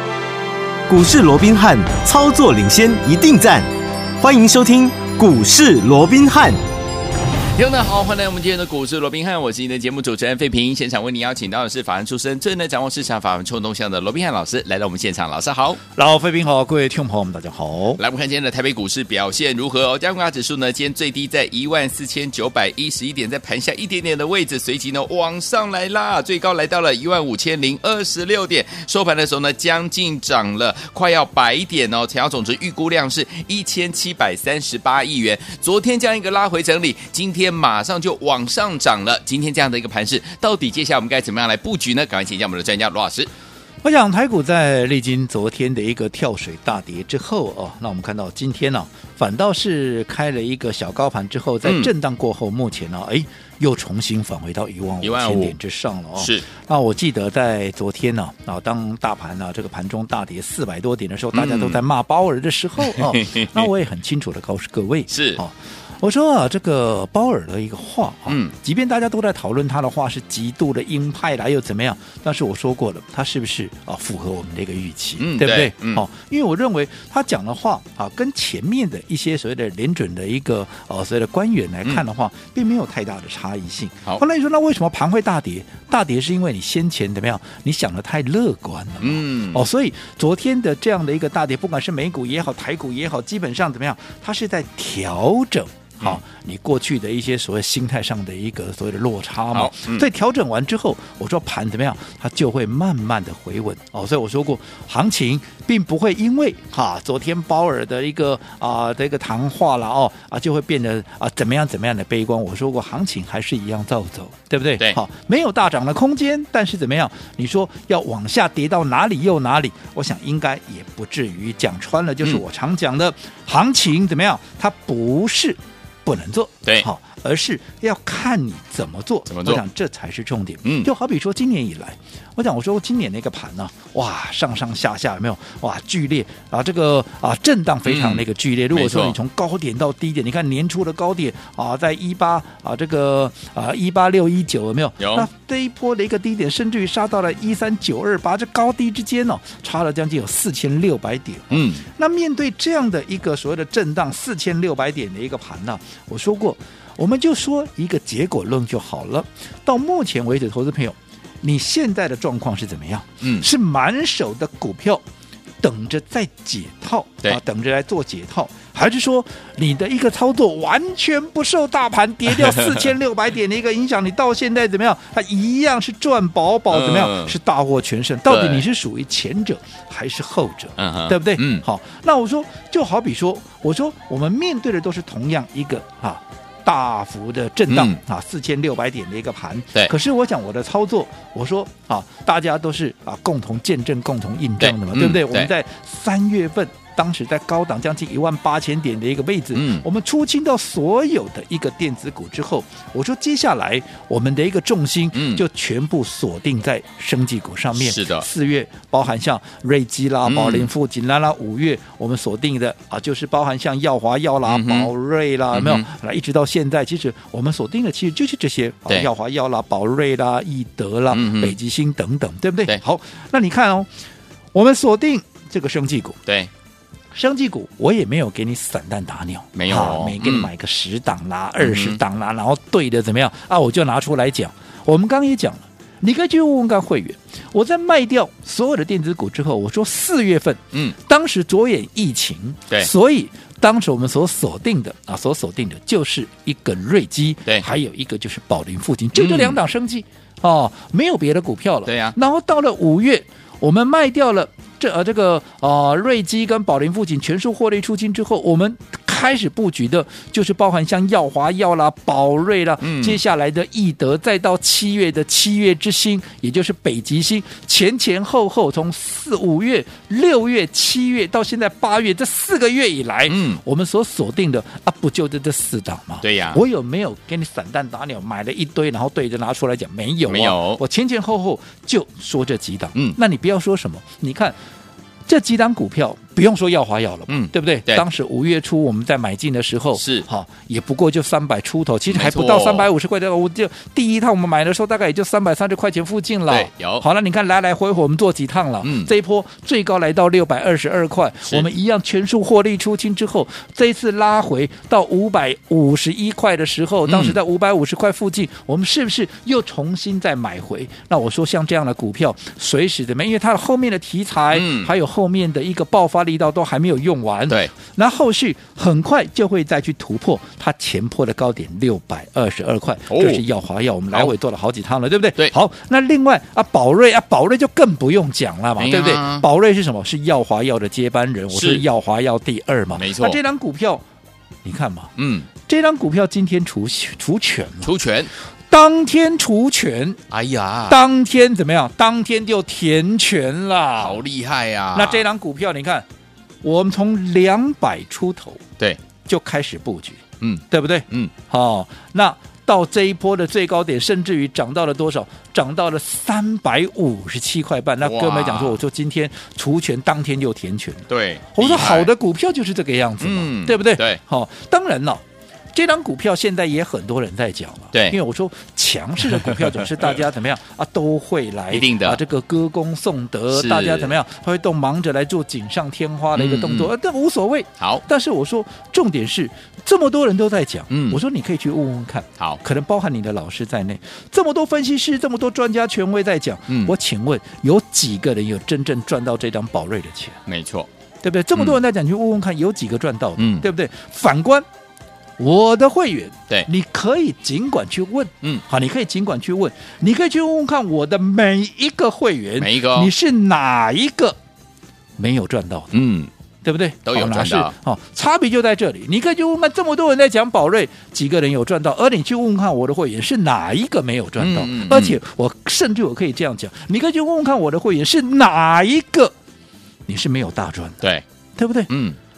股市罗宾汉，操作领先一定赞。欢迎收听股市罗宾汉。听众们好，欢迎来我们今天的股市罗宾汉，我是你的节目主持人费平。现场为你邀请到的是法案出身、最能掌握市场法案冲动向的罗宾汉老师，来到我们现场。老师好，老飞兵好，各位听众朋友们，大家好。来我们看今天的台北股市表现如何哦？加权指数呢，今天最低在一万四千九百一十一点，在盘下一点点的位置，随即呢往上来啦，最高来到了一万五千零二十六点，收盘的时候呢，将近涨了快要百点哦，成交总值预估量是一千七百三十八亿元。昨天这样一个拉回整理，今天马上就往上涨了。今天这样的一个盘势，到底接下来我们该怎么样来布局呢？赶快请教我们的专家罗老师。我想台股在历经昨天的一个跳水大跌之后哦，那我们看到今天呢、反倒是开了一个小高盘之后，在嗯震荡过后，目前呢、哎，又重新返回到嗯一万15,000五千点之上了哦。是。那我记得在昨天呢、啊，当大盘呢、这个盘中大跌四百多点的时候，大家都在骂鲍尔的时候、 哦，那我也很清楚的告诉各位，是哦。我说啊，这个鲍尔的一个话啊，嗯即便大家都在讨论他的话是极度的鹰派啦，又怎么样？但是我说过了，他是不是啊符合我们的一个预期，嗯对不对对？嗯哦，因为我认为他讲的话啊，跟前面的一些所谓的联准的一个呃所谓的官员来看的话，并没有太大的差异性。嗯好后来你说那为什么盘会大跌？大跌是因为你先前怎么样？你想的太乐观了嘛。嗯，哦，所以昨天的这样的一个大跌，不管是美股也好，台股也好，基本上怎么样，它是在调整。好，嗯你过去的一些所谓心态上的一个所谓的落差嘛好，嗯所以调整完之后，我说盘怎么样，它就会慢慢的回稳哦。所以我说过，行情并不会因为哈、昨天鲍尔的一个啊、的一个谈话了哦啊，就会变得啊怎么样怎么样的悲观。我说过，行情还是一样照走，对不对？对好，没有大涨的空间，但是怎么样？你说要往下跌到哪里又哪里？我想应该也不至于讲穿了，就是嗯我常讲的，行情怎么样？它不是不能做，对好，而是要看你怎么做。怎么做我想这才是重点。嗯就好比说今年以来，我讲我说今年那个盘呢、哇，上上下下有没有？哇，剧烈啊，这个啊震荡非常那个剧烈。如嗯没果错说你从高点到低点，你看年初的高点啊，在一八啊这个啊一八六一九有没有？有那这一波的一个低点，甚至于杀到了一三九二八，这高低之间哦，差了将近有四千六百点。嗯，那面对这样的一个所谓的震荡四千六百点的一个盘呢、我说过，我们就说一个结果论就好了。到目前为止，投资朋友，你现在的状况是怎么样？嗯是满手的股票。等着再解套，对啊，等着来做解套，还是说你的一个操作完全不受大盘 跌掉四千六百点的一个影响？你到现在怎么样？它一样是赚饱饱，怎么样？嗯是大获全胜？到底对你是属于前者还是后者？嗯哼对不对？嗯好，那我说就好比说，我说我们面对的都是同样一个啊。大幅的震嗯荡、啊，四千六百点的一个盘。对可是我想我的操作，我说啊，大家都是啊共同见证、共同印证的嘛，对对不对？嗯我们在三月份。当时在高档将近一万八千点的一个位置，嗯我们出清到所有的一个电子股之后，我说接下来我们的一个重心嗯就全部锁定在生技股上面。是的四月包含像瑞基啦、嗯宝林富锦啦啦，五月我们锁定的啊，就是包含像耀华耀啦嗯、哼宝瑞啦，有没有嗯？啊那一直到现在，其实我们锁定的其实就是这些，啊对耀华耀啦、宝瑞啦、易德啦嗯哼、北极星等等，对不对？对好，那你看哦，我们锁定这个生技股，对，生技股我也没有给你散弹打鸟，没有哦啊没给你嗯买个十档啦、嗯二十档啦，然后对的怎么样啊？我就拿出来讲。我们刚刚也讲了，你可以去问问看会员。我在卖掉所有的电子股之后，我说四月份，嗯，当时着眼疫情，对所以当时我们所锁定的啊，所锁定的就是一个瑞基，对嗯还有一个就是宝林附近，就这两档生计、哦，没有别的股票了。对呀然后到了五月，我们卖掉了这呃这个呃瑞基跟宝林附近全数获利出清之后，我们。开始布局的就是包含像耀华药啦、宝瑞啦，嗯接下来的易德，再到七月的七月之星，也就是北极星，前前后后从四五月、六月、七月到现在八月这四个月以来，嗯我们所锁定的啊，不就是这四档吗？对呀我有没有给你散弹打鸟买了一堆，然后对着拿出来讲？没有、啊，没有我前前后后就说这几档，嗯那你不要说什么，你看。这几档股票不用说耀华药了吧，嗯对不对？对当时五月初我们在买进的时候是好、也不过就三百出头，其实还不到没错三百五十块的。我就第一趟我们买的时候大概也就三百三十块钱附近了对。有好了，你看来来回回我们做几趟了，嗯这一波最高来到六百二十二块，是我们一样全数获利出清之后，这一次拉回到五百五十一块的时候，嗯当时在五百五十块附近，我们是不是又重新再买回？那我说像这样的股票，随时怎么样？因为它的后面的题材，嗯还有后面的一个爆发力道都还没有用完，对，那后续很快就会再去突破它前坡的高点六百二十二块，哦这是耀华药，我们来回做了好几趟了，对不对？对好，那另外啊，宝瑞啊，宝瑞就更不用讲了嘛，哎呀对不对？宝瑞是什么？是耀华药的接班人，我是是耀华药第二嘛，啊没错那这张股票，你看嘛，嗯，这张股票今天除除权了，除权，当天除权，哎呀，当天怎么样？当天就填权了，好厉害啊呀！那这档股票，你看，我们从两百出头对，就开始布局，嗯对不对？嗯，好、那到这一波的最高点，甚至于涨到了多少？涨到了三百五十七块半。那哇哥们讲说，我说今天除权，当天就填权了。对，我说厉害好的，股票就是这个样子嘛，嗯对不对？对，好、当然了。这张股票现在也很多人在讲了，对因为我说强势的股票总是大 家怎么样啊都会来，一定的啊这个歌功颂德是，大家怎么样会都忙着来做锦上添花的一个动嗯作，呃但无所谓。好，但是我说重点是这么多人都在讲，嗯我说你可以去问问看，好，可能包含你的老师在内，这么多分析师，这么多专家权威在讲，嗯我请问有几个人有真正赚到这张宝瑞的钱？没错，对不对？这么多人在讲，你去问问看，有几个赚到的，嗯对不对？反观我的会员，对你可以尽管去问，嗯好，你可以尽管去问，你可以去问问看我的每一个会员，每一个哦你是哪一个没有赚到的，嗯，对不对？都有好赚到哪是好、差别就在这里。你可以去问问看，这么多人在讲宝瑞，几个人有赚到，而你去问问看我的会员是哪一个没有赚到，嗯嗯嗯而且我甚至我可以这样讲，你可以去问问看我的会员是哪一个你是没有大赚的。对，对不对？嗯，